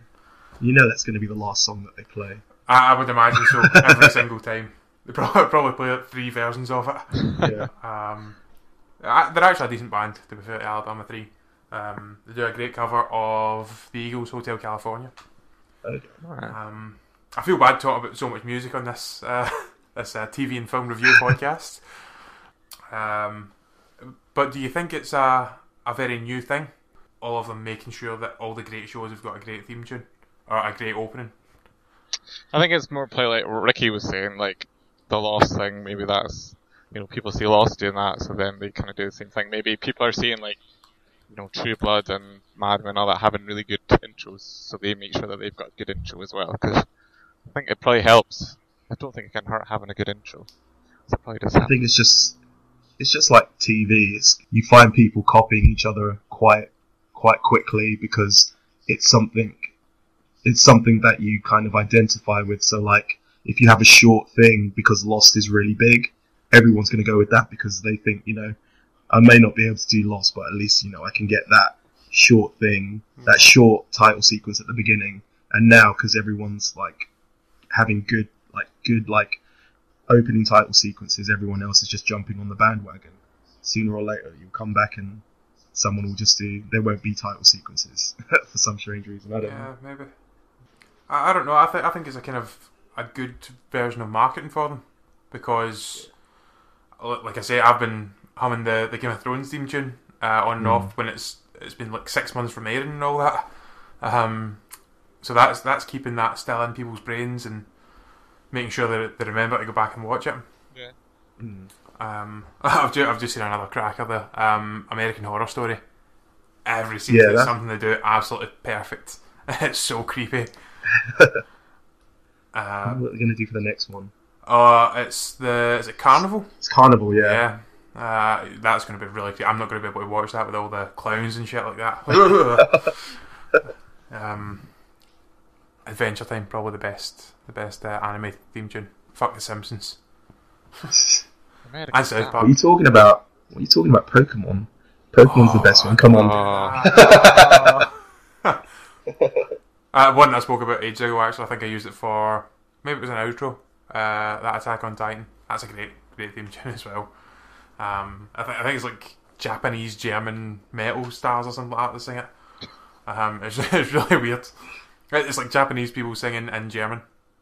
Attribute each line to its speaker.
Speaker 1: You know that's going to be the last song that they play.
Speaker 2: I, I would imagine so every single time. They probably, probably play three versions of it.
Speaker 1: Yeah.
Speaker 2: Um, I, they're actually a decent band, to be fair to Alabama 3. Um, they do a great cover of the Eagles Hotel California.
Speaker 1: okay.
Speaker 2: Um, I feel bad talking about so much music on this uh, this uh, TV and film review podcast. Um, but do you think it's a, a very new thing? All of them making sure that all the great shows have got a great theme tune or a great opening.
Speaker 3: I think it's more play like Ricky was saying, like the Lost thing. Maybe that's you know people see Lost doing that, so then they kind of do the same thing. Maybe people are seeing like you know True Blood and Mad Men and all that having really good intros, so they make sure that they've got a good intro as well. Because I think it probably helps. I don't think it can hurt having a good intro. So probably does
Speaker 1: I think it's just it's just like TV. It's you find people copying each other quite quite quickly because it's something it's something that you kind of identify with. So like if you have a short thing because Lost is really big, everyone's going to go with that because they think you know I may not be able to do Lost, but at least you know I can get that short thing, that hmm. short title sequence at the beginning. And now because everyone's like having good like good like opening title sequences, everyone else is just jumping on the bandwagon. Sooner or later, you'll come back and someone will just do. There won't be title sequences for some strange reason. I don't know.
Speaker 2: Yeah, maybe. I, I don't know. I think I think it's a kind of a good version of marketing for them because, li- like I say, I've been humming the, the Game of Thrones theme tune uh, on and off when it's it's been like six months from airing and all that. Um, so that's that's keeping that still in people's brains and making sure that they remember to go back and watch it.
Speaker 3: Yeah.
Speaker 2: Um, I've just, I've just seen another cracker there. Um, American Horror Story. Every scene
Speaker 1: Yeah, that-
Speaker 2: something they do absolutely perfect. it's so creepy. uh,
Speaker 1: what are they going to do for the next one?
Speaker 2: uh, it's the is it Carnival?
Speaker 1: It's Carnival, yeah.
Speaker 2: Yeah. Uh, that's going to be really. I'm not going to be able to watch that with all the clowns and shit like that. um, Adventure Time probably the best, the best uh, anime theme tune. Fuck the Simpsons and South
Speaker 3: Star.
Speaker 1: What are you talking about? What are you talking about? Pokemon. Pokemon's the best one. Come on.
Speaker 3: Oh,
Speaker 2: Uh, one that I spoke about ages ago. Actually, I think I used it for maybe it was an outro. Uh, that Attack on Titan. That's a great, great theme tune as well. Um, I think I think it's like Japanese, German metal stars or something like that that sing it. Um, it's, it's really weird. It's like Japanese people singing in German.